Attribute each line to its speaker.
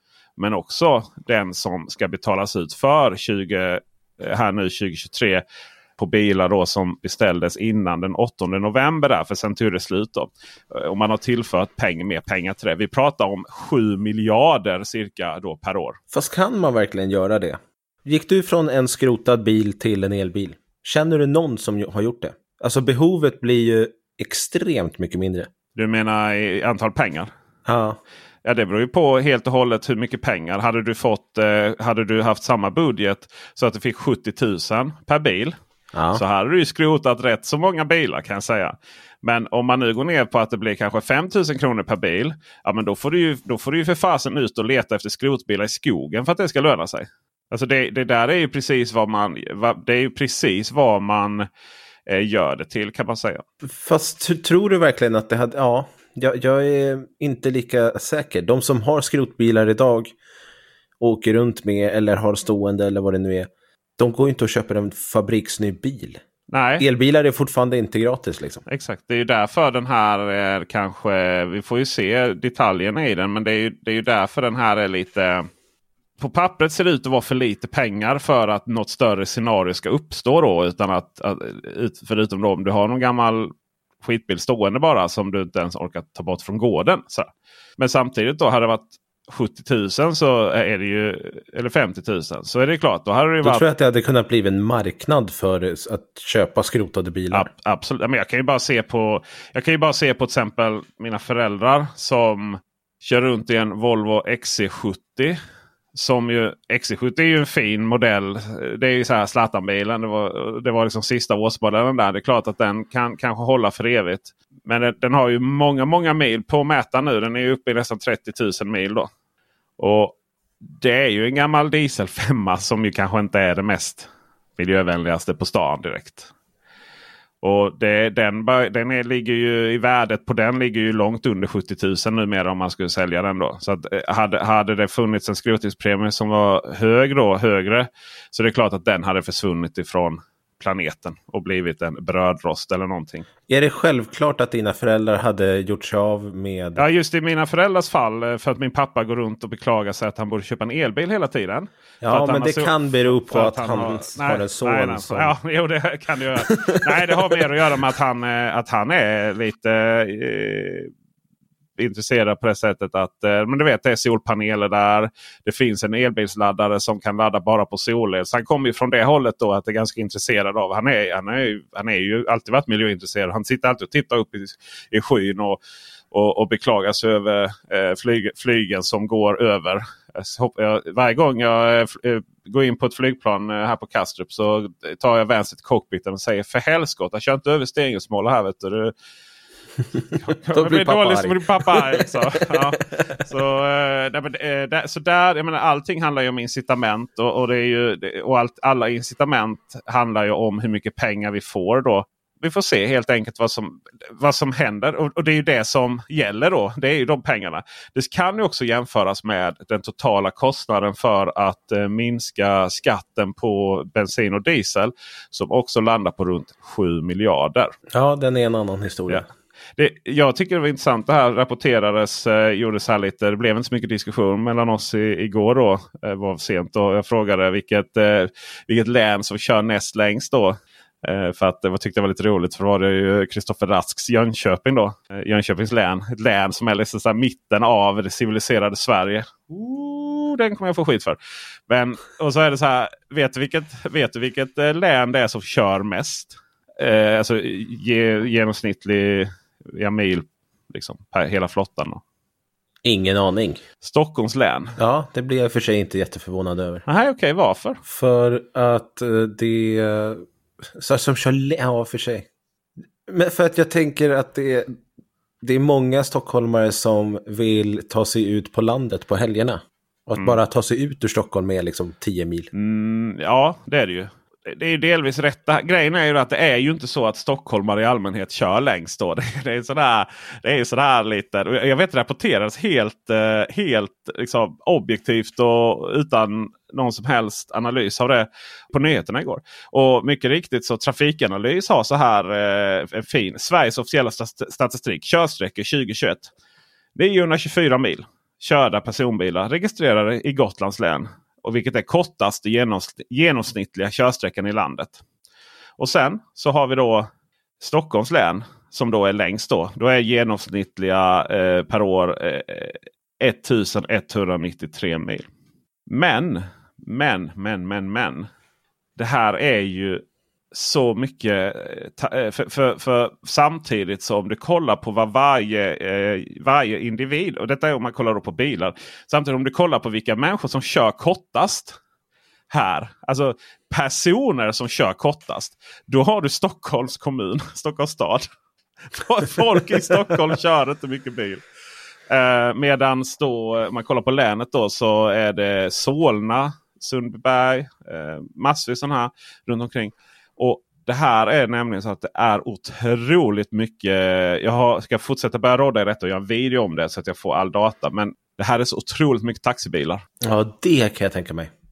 Speaker 1: Men också den som ska betalas ut för 20, här nu 2023 på bilar då som beställdes innan den 8 november. Där, för sen tog det slut. Då. Eh, Och man har tillfört peng, mer pengar till det. Vi pratar om 7 miljarder cirka då per år.
Speaker 2: Fast kan man verkligen göra det? Gick du från en skrotad bil till en elbil? Känner du någon som har gjort det? Alltså behovet blir ju extremt mycket mindre.
Speaker 1: Du menar i antal pengar?
Speaker 2: Ja,
Speaker 1: Ja, det beror ju på helt och hållet hur mycket pengar. Hade du, fått, eh, hade du haft samma budget så att du fick 70 000 per bil.
Speaker 2: Ja.
Speaker 1: Så hade du ju skrotat rätt så många bilar kan jag säga. Men om man nu går ner på att det blir kanske 5 000 kronor per bil. Ja, men då får du ju, då får du ju för fasen ut och leta efter skrotbilar i skogen för att det ska löna sig. Alltså det, det där är ju precis vad man, det är ju precis vad man eh, gör det till kan man säga.
Speaker 2: Fast tr- tror du verkligen att det hade... Ja, jag, jag är inte lika säker. De som har skrotbilar idag, åker runt med eller har stående eller vad det nu är. De går ju inte och köper en fabriksny bil
Speaker 1: Nej.
Speaker 2: Elbilar är fortfarande inte gratis. Liksom.
Speaker 1: Exakt, det är ju därför den här är kanske, vi får ju se detaljerna i den, men det är ju, det är ju därför den här är lite... På pappret ser det ut att vara för lite pengar för att något större scenario ska uppstå. Då, utan att, att, förutom då om du har någon gammal skitbil stående bara som du inte ens orkar ta bort från gården. Så. Men samtidigt då hade det varit 70 000 så är det ju, eller 50 000 så är det klart. Då hade det
Speaker 2: då
Speaker 1: varit...
Speaker 2: tror jag att det hade kunnat bli en marknad för att köpa skrotade bilar.
Speaker 1: Ab absolut, men jag kan ju bara se på, jag kan ju bara se på till exempel mina föräldrar som kör runt i en Volvo XC70 som ju, XC70 är ju en fin modell. Det är ju så här Zlatan-bilen. Det var, det var liksom sista årsmodellen där. Det är klart att den kan kanske hålla för evigt. Men den, den har ju många, många mil på mätaren nu. Den är uppe i nästan 30 000 mil. då. Och Det är ju en gammal diesel 5 som ju kanske inte är det mest miljövänligaste på stan direkt. Och det, den, den är, ligger ju i värdet på den ligger ju långt under 70 000 numera om man skulle sälja den. då. Så att, eh, hade, hade det funnits en skrotningspremie som var hög då, högre så det är klart att den hade försvunnit ifrån planeten och blivit en brödrost eller någonting.
Speaker 2: Är det självklart att dina föräldrar hade gjort sig av med...
Speaker 1: Ja just i mina föräldrars fall eh, för att min pappa går runt och beklagar sig att han borde köpa en elbil hela tiden.
Speaker 2: Ja men det så... kan bero på att, att han,
Speaker 1: har,
Speaker 2: nej, har en son. Nej, nej, som...
Speaker 1: Ja, jo, det kan det göra. nej det har mer att göra med att han, eh, att han är lite eh, intresserad på det sättet att eh, men du vet, det är solpaneler där. Det finns en elbilsladdare som kan ladda bara på solel. Så han kommer ju från det hållet då att det är ganska intresserad av. Han är, han är, han är ju alltid varit miljöintresserad. Han sitter alltid och tittar upp i, i skyn och, och, och beklagar sig över eh, flyg, flygen som går över. Jag, varje gång jag eh, eh, går in på ett flygplan eh, här på Kastrup så tar jag vänster till cockpiten och säger för helskotta kör inte över stegringsmål här. Vet du.
Speaker 2: Då blir pappa
Speaker 1: dålig, så blir pappa arg. Så, ja. så, äh, så där, jag menar, allting handlar ju om incitament. Och, och, det är ju, och allt, alla incitament handlar ju om hur mycket pengar vi får då. Vi får se helt enkelt vad som, vad som händer. Och, och, det är ju det som gäller då. Det är ju de pengarna. Det kan ju också jämföras med den totala kostnaden för att eh, minska skatten på bensin och diesel. Som också landar på runt 7 miljarder.
Speaker 2: Ja, den är en annan historia.
Speaker 1: Ja. Det, jag tycker det var intressant. Det här rapporterades, eh, gjordes här lite. Det blev inte så mycket diskussion mellan oss i, igår. då. Eh, var sent och Jag frågade vilket, eh, vilket län som kör näst längst. då. Eh, för att det tyckte det var lite roligt. För då var det ju Kristoffer Rasks Jönköping. då. Eh, Jönköpings län. Ett län som är liksom så mitten av det civiliserade Sverige. Ooh, den kommer jag få skit för. Men, och så är det så här. Vet du vilket, vet du vilket eh, län det är som kör mest? Eh, alltså ge, genomsnittlig ja, mil liksom, per hela flottan. Då.
Speaker 2: Ingen aning.
Speaker 1: Stockholms län.
Speaker 2: Ja, det blir jag för sig inte jätteförvånad över.
Speaker 1: Nej, okej. Okay, varför?
Speaker 2: För att eh, det... Så som kör... Ja, för sig. Men för att jag tänker att det, det är många stockholmare som vill ta sig ut på landet på helgerna. Och att mm. bara ta sig ut ur Stockholm är liksom 10 mil.
Speaker 1: Mm, ja, det är det ju det är delvis rätt. Grejen är ju att det är ju inte så att stockholmare i allmänhet kör längst. Då. Det är sådär, det är sådär lite. Jag vet det rapporterades helt, eh, helt liksom, objektivt och utan någon som helst analys av det på nyheterna igår. Och mycket riktigt så Trafikanalys har så här eh, en fin Sveriges officiella statistik. Körsträckor 2021. Det är 124 mil körda personbilar registrerade i Gotlands län och vilket är kortaste genomsnittliga körsträckan i landet. Och sen så har vi då Stockholms län som då är längst. Då, då är genomsnittliga eh, per år eh, 1193 mil. Men, men, men, men, men. Det här är ju så mycket. Eh, eh, för, för, för, samtidigt som du kollar på vad varje, eh, varje individ. Och detta är om man kollar på bilar. Samtidigt om du kollar på vilka människor som kör kortast. Här. Alltså personer som kör kortast. Då har du Stockholms kommun, Stockholms stad. Folk i Stockholm kör inte mycket bil. Eh, Medan då, eh, man kollar på länet då så är det Solna, Sundbyberg, eh, massvis sådana här runt omkring. Och det här är nämligen så att det är otroligt mycket. Jag har, ska fortsätta börja råda i detta och göra en video om det så att jag får all data. Men det här är så otroligt mycket taxibilar.
Speaker 2: Ja, det kan jag tänka mig.